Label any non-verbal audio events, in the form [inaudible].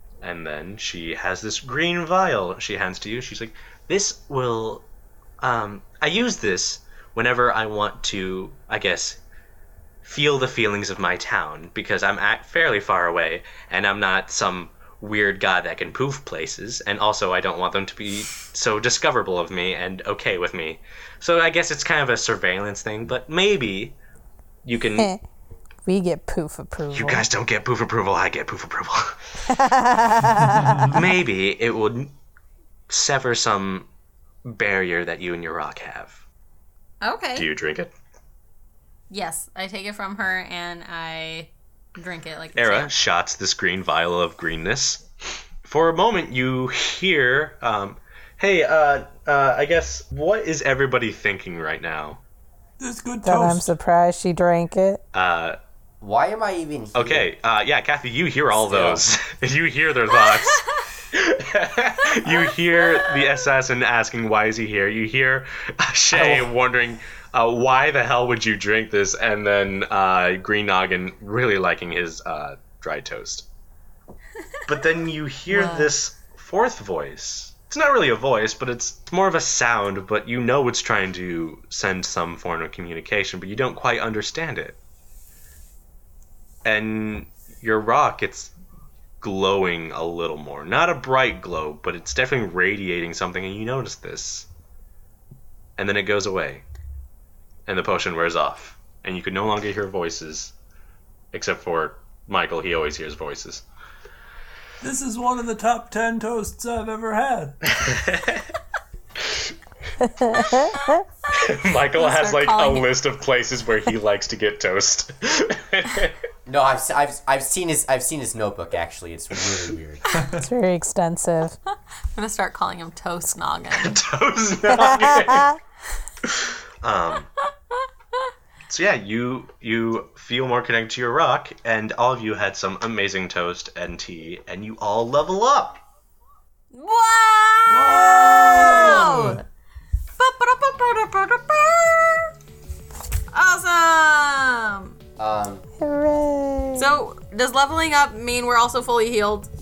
and then she has this green vial she hands to you. She's like, "This will. Um, I use this whenever I want to. I guess feel the feelings of my town because I'm at fairly far away and I'm not some weird guy that can poof places. And also, I don't want them to be so discoverable of me and okay with me. So I guess it's kind of a surveillance thing, but maybe you can. We get poof approval. you guys don't get poof approval, I get poof approval. maybe it would sever some barrier that you and your rock have. Okay. Do you drink it? Yes, I take it from her and I drink it like Era it's- shots this green vial of greenness. For a moment, you hear, um, "Hey, uh, uh, I guess what is everybody thinking right now?" There's good That I'm toast. surprised she drank it. Uh, Why am I even here? okay, uh, yeah, Kathy, you hear all Still. those. [laughs] you hear their thoughts. you hear the assassin asking, "Why is he here?" You hear [laughs] Shay wondering, uh, "Why the hell would you drink this?" And then uh, Green Noggin really liking his uh, dry toast. But then you hear this fourth voice. It's not really a voice, but it's more of a sound. But you know it's trying to send some form of communication, but you don't quite understand it. And your rock, it's glowing a little more. Not a bright glow, but it's definitely radiating something, and you notice this. And then it goes away. And the potion wears off. And you can no longer hear voices. Except for Michael, he always hears voices. This is one of the top ten toasts I've ever had. Michael has like a start calling it- list of places where he likes to get toast. [laughs] No, I've, se- I've, I've seen his I've seen his notebook actually. It's really weird. It's very extensive. I'm gonna start calling him Toast Noggin. [laughs] toast noggin. um. So yeah, you you feel more connected to your rock, and all of you had some amazing toast and tea, and you all level up. wow! Awesome! Um, Hooray! So, does leveling up mean we're also fully healed?